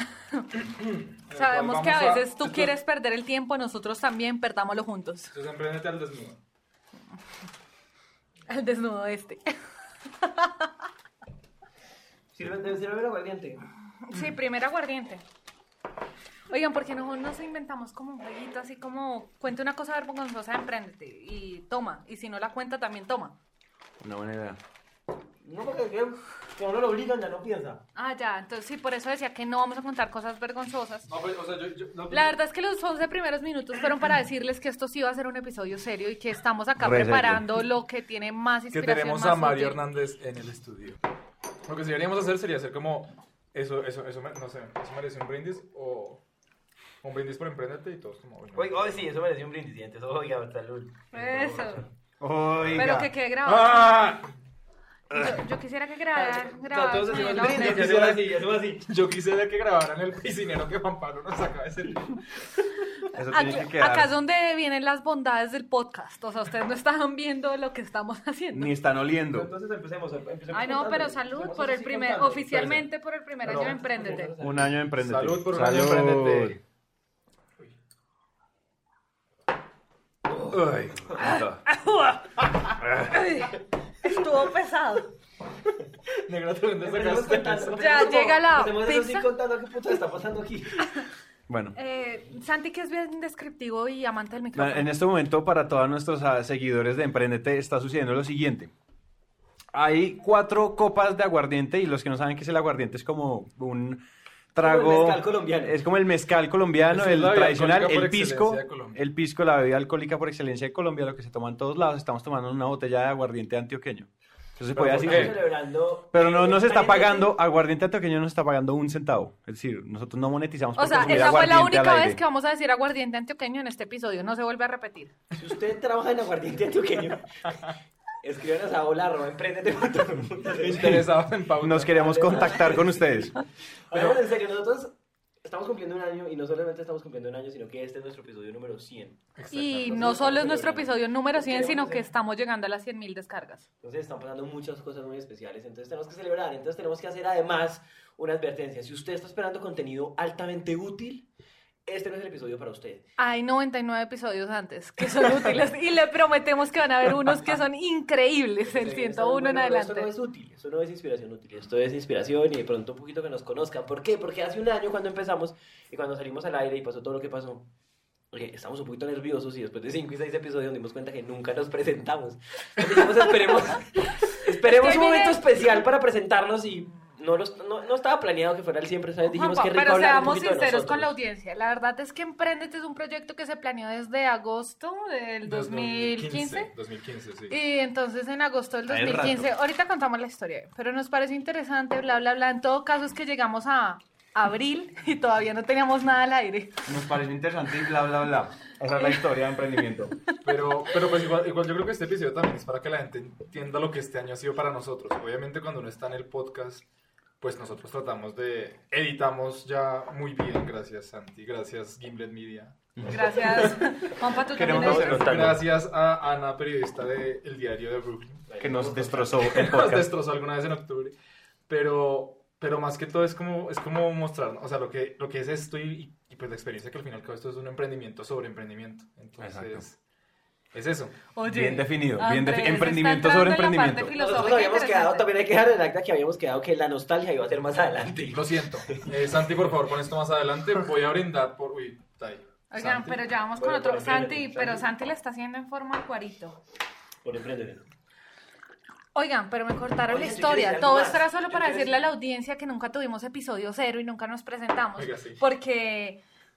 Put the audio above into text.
Sabemos que a Vamos a- veces tú esto- quieres perder el tiempo, nosotros también, perdámoslo juntos. Entonces, emprendete al desnudo. El desnudo este. Sirve, el aguardiente. Sí, primer aguardiente. Oigan, ¿por qué no nos inventamos como un jueguito así como cuenta una cosa vergonzosa, emprendete y toma? Y si no la cuenta, también toma. Una buena idea. No, porque que, que uno lo obligan, ya no piensa. Ah, ya, entonces sí, por eso decía que no vamos a contar cosas vergonzosas. No, pues, o sea, yo, yo- no, La verdad es que los 11 primeros minutos fueron para decirles que esto sí va a ser un episodio serio y que estamos acá Re serio. preparando lo que tiene más que inspiración. tenemos más a Mario útil. Hernández en el estudio. Lo que deberíamos hacer sería hacer como eso, eso, eso, no sé, eso merece un brindis o un brindis por emprendete y todos como. Oiga, oh, sí, eso mereció un brindis. y Entonces, oiga, salud. Eso. Oiga. Pero que quede grabado. ¡Ah! Yo, yo quisiera que grabara, No, todos la brindis, boca. y hacemos así, y hacemos así. Yo quisiera que grabaran el piscinero que Juan Pablo nos acaba de servir. Eso tiene que quedar. acá es donde vienen las bondades del podcast. O sea, ustedes no están viendo lo que estamos haciendo. Ni están oliendo. Entonces empecemos. empecemos Ay, no, contando. pero salud Empecemos por el primer, contando. oficialmente por el primer año de Emprendete. Un año de emprendete. Salud por un año de emprendete. Ay, Estuvo pesado. Negra, ¿tú sacaste eso? Ya llega la eso pizza. contando qué puta está pasando aquí. Bueno. Eh, Santi, que es bien descriptivo y amante del micrófono. En este momento, para todos nuestros ah, seguidores de Emprendete, está sucediendo lo siguiente. Hay cuatro copas de aguardiente y los que no saben qué es el aguardiente es como un trago. Como el mezcal colombiano. Es como el mezcal colombiano, Es el tradicional, el pisco. El pisco, la bebida alcohólica por excelencia de Colombia, lo que se toma en todos lados. Estamos tomando una botella de aguardiente antioqueño. Entonces se puede Pero decir. estamos qué? celebrando. Pero no, no se está pagando, aguardiente antioqueño no se está pagando un centavo. Es decir, nosotros no monetizamos O sea, esa fue la única vez que vamos a decir aguardiente antioqueño en este episodio. No se vuelve a repetir. Si usted trabaja en aguardiente antioqueño, escríbanos a hola arroba emprendete.com. Interesado en pauta. Nos queremos contactar con ustedes. Pero bueno, en serio, nosotros estamos cumpliendo un año y no solamente estamos cumpliendo un año, sino que este es nuestro episodio número 100. Y no solo es nuestro episodio número 100, Queremos sino que estamos llegando a las 100.000 descargas. Entonces están pasando muchas cosas muy especiales, entonces tenemos que celebrar, entonces tenemos que hacer además una advertencia. Si usted está esperando contenido altamente útil, este no es el episodio para usted. Hay 99 episodios antes que son útiles y le prometemos que van a haber unos que son increíbles, el Sí, 101 en Esto no adelante. es útil, eso no es inspiración útil, esto es inspiración y de pronto un poquito que nos conozcan. ¿Por qué? Porque hace un año cuando empezamos y cuando salimos al aire y pasó todo lo que pasó, oye, estamos un poquito nerviosos y después de 5 y 6 episodios nos dimos cuenta que nunca nos presentamos. Entonces esperemos, esperemos Es que un momento especial para presentarnos y no, los- no, no estaba planeado que fuera el siempre, ¿sabes? Dijimos Juanpa, que rico pero seamos sinceros con la audiencia. La verdad es que Emprendete es un proyecto que se planeó desde agosto del 2015. 2015, sí. Y entonces en agosto del Hay 2015, rato. ahorita contamos la historia, pero nos parece interesante, bla, bla, bla. En todo caso es que llegamos a abril y todavía no teníamos nada al aire. Nos parece interesante y bla, bla, bla. Esa es la historia de emprendimiento. Pero, pero pues igual, igual yo creo que este episodio también es para que la gente entienda lo que este año ha sido para nosotros. Obviamente cuando uno está en el podcast, pues nosotros tratamos de... Editamos ya muy bien, gracias Santi, gracias Gimlet Media. Gracias. Juanpa, tú también Queremos eres-. Gracias a Ana, periodista de El Diario de Brooklyn. Que nos destrozó el Nos podcast. destrozó alguna vez en octubre. Pero, pero más que todo es como, es como mostrar, o sea, lo que, lo que es esto y, y, pues la experiencia que al final todo esto es un emprendimiento sobre emprendimiento. Entonces, Exacto. Es eso. Oye, Bien definido, bien defi- emprendimiento sobre emprendimiento. Nosotros habíamos quedado, también hay que dejar en acta que habíamos quedado que la nostalgia iba a ser más adelante. Lo siento. Eh, Santi, por favor, pon esto más adelante. Voy a brindar por... Uy, está ahí. Oigan, Santi. pero ya vamos con Bueno, otro. Santi, pero Santi. Le está haciendo en forma al cuarito. Por emprendedor. Oigan, pero me cortaron Oye, la historia. Todo esto era solo Yo para decirle a la audiencia que nunca tuvimos episodio cero y nunca nos presentamos. Oiga, sí. Porque